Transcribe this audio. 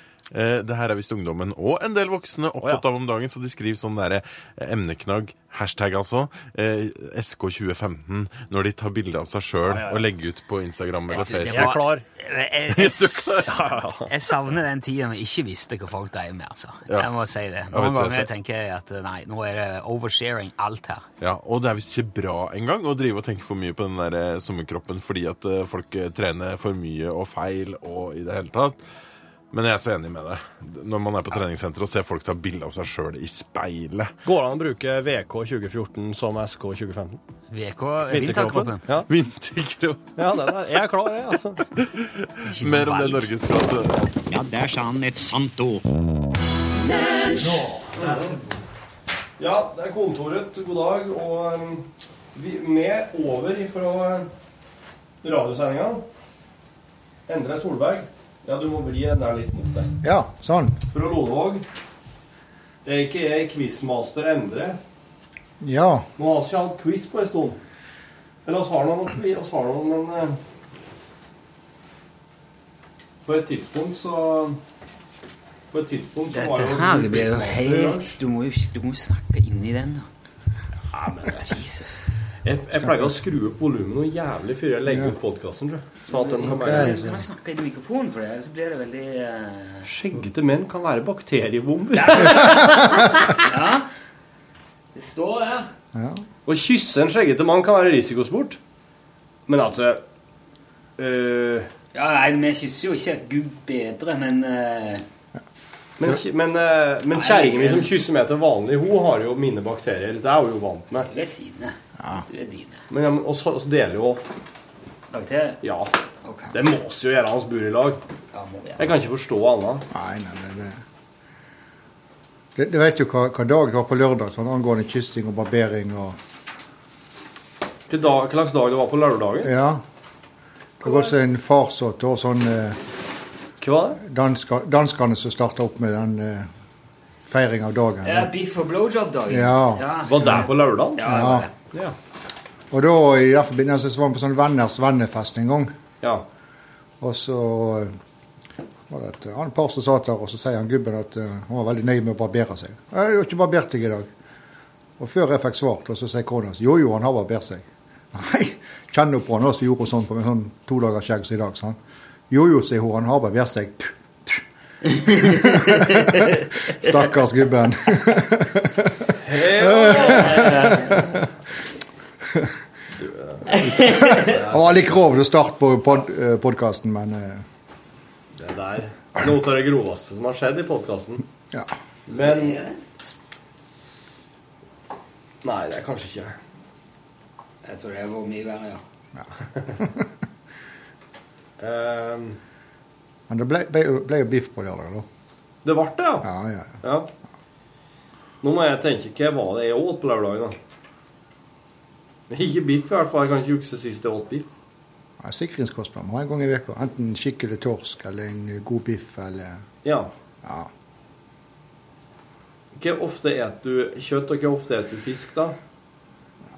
Eh, det her er visst ungdommen og en del voksne opptatt av om dagen, så de skriver sånn derre eh, emneknagg, hashtag altså, eh, SK 2015, når de tar bilde av seg sjøl og legger ut på Instagram eller Facebook. Jeg er klar. Jeg, jeg, jeg savner den tida vi ikke visste hva folk dreiv med. altså. Jeg må si det. Noen ganger jeg tenker jeg at nei, nå er det oversharing alt her. Ja, og det er visst ikke bra engang å drive og tenke for mye på den der eh, sommerkroppen fordi at eh, folk eh, trener for mye og feil og i det hele tatt. Men jeg er så enig med det. Når man er på treningssenteret og ser folk ta bilde av seg sjøl i speilet. Går det an å bruke VK 2014 som SK 2015? VK Vinterkroppen. Ja, Vinterkroppen. ja det der. jeg er klar, jeg. Altså. Mer om det norgesklasse. Ja, der sa han et sant ord. Ja, det er kontoret. God dag. Og um, vi med over ifra radiosendinga. Endre Solberg. Ja, du må vri den der litt mot deg. Ja, sånn. Fra Lonevåg. Det er ikke jeg quizmaster Endre. Ja. Nå har vi ikke hatt quiz på en stund. Eller oss har noen, vi oss har noen men eh, På et tidspunkt så På et tidspunkt så var Dette her du blir jo i helt Du må jo du må snakke inni den, da. Ja, men det er Jesus. Jeg, jeg pleier å skru opp volumet noe jævlig før jeg legger ut podkasten. Sånn at kan være Du må snakke inn i mikrofonen, for det, så blir det veldig uh... Skjeggete menn kan være bakteriebomber. Ja. Det står der. ja. Å kysse en skjeggete mann kan være risikosport. Men altså uh... Ja, nei, vi kysser jo ikke Gud bedre, men eh, Men, men, øh, men kjerringa mi som kysser meg til vanlig, hun har jo mine bakterier. Det er hun jo vant med. du er sine. Du er dine. Men ja, men oss, oss deler jo Bakterier? Ja. Okay. Det må vi jo gjøre, hans bor i lag. Ja, må vi Jeg kan ikke forstå annet. Nei, nei, nei, nei. det, det vet jo hva, hva dag det var på lørdag, sånn angående kyssing og barbering og Hva dag- slags dag det var på lørdagen? Ja. Det var også en farsott og sånn eh, Hva danska, Danskene som starta opp med den eh, feiring av dagen. Ja, Beef og blowjob-dagen. Ja. Var det på lørdag? Ja, det var det. Ja. Og da i den forbindelse så var vi på sånn venners vennefest en gang. ja. Og så eh, var det et annet par som satt der, og så sier han gubben at uh, han var veldig nøye med å barbere seg. 'Jeg har ikke barbert deg i dag.' Og før jeg fikk svart, og så sier kona hans 'Jo, jo, han har barbert seg'. Nei, kjenner på han også, gjorde hun sånn på med sånn to dagers skjegg som i dag. sånn. Jo, jo, sier hun, han har barbert seg. Stakkars gubben. Det var litt grov til start på pod podkasten, men uh... Det der Noe av det groveste som har skjedd i podkasten. ja. Men Nei, det er kanskje ikke Jeg tror det var mye verre, ja. Ehm, Men det ble, ble, jo- ble jo biff på lørdag, da. Det ble det, ja. Ja, ja, ja. ja. Nå må jeg tenke hva var det jeg åt på lørdag, da. Ikke biff, i hvert fall. Jeg kan ikke huske sist jeg åt biff. Ja, Sikringskostnad må ha en gang i uka. Enten skikkelig torsk eller en god biff eller Ja. Ja. Hvor ofte et du kjøtt, og hvor ofte et du fisk, da?